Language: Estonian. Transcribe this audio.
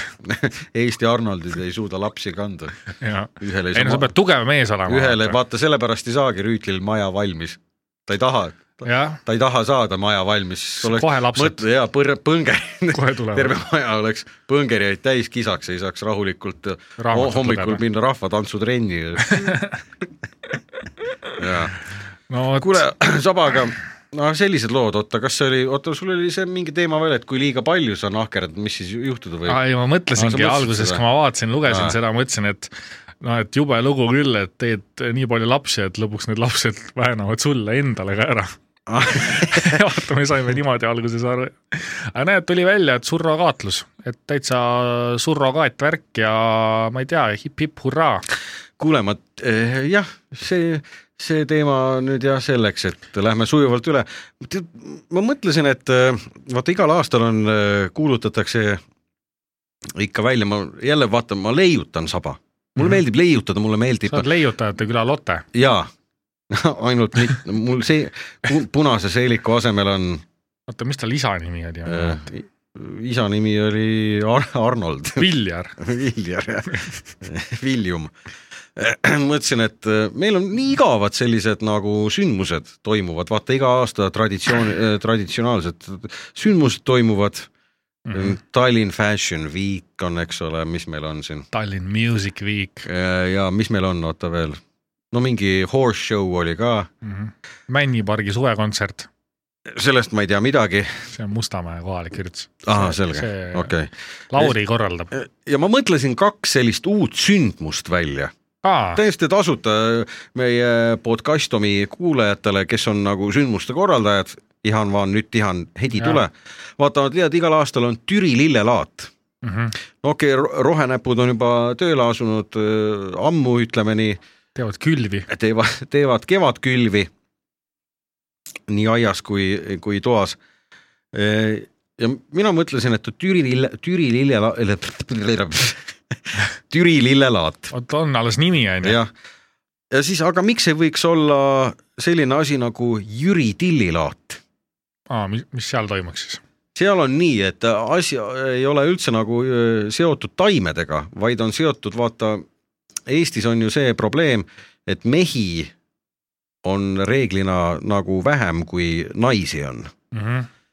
Eesti Arnoldid ei suuda lapsi kanda , ja , ühele ei ei no sa saa , pead tugev mees olema . ühele , vaata sellepärast ei saagi Rüütlil maja valmis . ta ei taha , jah , ta ei taha saada maja valmis , oleks kohe lapsed , mõtle ja põr- , põnge , kohe tulevad terve . maja oleks põngerjaid täis kisaks , ei saaks rahulikult ho- Raamatut hommikul lugema. minna rahvatantsutrenni . jaa , no kuule kuule , Sabaga , no sellised lood , oota , kas see oli , oota , sul oli see mingi teema veel , et kui liiga palju sa nahkerdad , mis siis juhtuda võib ? ei ma Aa, mõtlesingi sa mõtlesid alguses , seda? kui ma vaatasin , lugesin Aa. seda , mõtlesin , et noh , et jube lugu küll , et teed nii palju lapsi , et lõpuks need lapsed väänavad sulle endale ka ära . Ah, vaata , me saime niimoodi alguses aru . aga näed , tuli välja , et surrogaatlus , et täitsa surrogaatvärk ja ma ei tea , hip-hip-hurraa . kuule , ma eh, jah , see , see teema nüüd jah , selleks , et lähme sujuvalt üle . ma mõtlesin , et eh, vaata igal aastal on , kuulutatakse ikka välja , ma jälle vaatan , ma leiutan saba . mulle mm Mhm. -hmm. meeldib leiutada , mulle meeldib sa oled leiutajate küla Lotte . jaa , ainult mit- mul see pu- punase seeliku asemel on oota , mis tal isa nimi oli ? eh, i- isa nimi oli Ar Arnold Viljar . Äh. Viljar , Viljum . mõtlesin , et äh, meil on nii igavad sellised nagu sündmused toimuvad , vaata iga aasta traditsioon , traditsionaalsed sündmused toimuvad mm . Mhm. -hmm. Tallinn Fashion Week on , eks ole , mis meil on siin Äh, Tallinn Music Week ja mis meil on , oota veel , no mingi horse show oli ka , mm . -hmm. Männipargi suvekontsert , sellest ma ei tea midagi . see on Mustamäe kohalik üritus . ahah , selge , see okei okay. . Lauri korraldab . ja ma mõtlesin kaks sellist uut sündmust välja , aa , Ah. täiesti tasuta äh, meie podcastomi kuulajatele , kes on nagu sündmuste korraldajad , Ihan Vaan , Nyt Ihan , Hedi Jaa. Tule , vaatavad liialt , igal aastal on Türi lillelaat . Mhm. no okei okay, , rohenäpud on juba tööle asunud äh, ammu , ütleme nii , teevad külvi . teevad , teevad kevadkülvi nii aias kui , kui toas . ja mina mõtlesin , et Türi lille , Türi lille , Türi lillelaat vot on alles nimi on ju . jah , ja siis , aga miks ei võiks olla selline asi nagu Jüri Tillilaat ? aa , mis , mis seal toimuks siis ? seal on nii , et asi ei ole üldse nagu öö, seotud taimedega , vaid on seotud , vaata , Eestis on ju see probleem , et mehi on reeglina nagu vähem kui naisi on Mhm.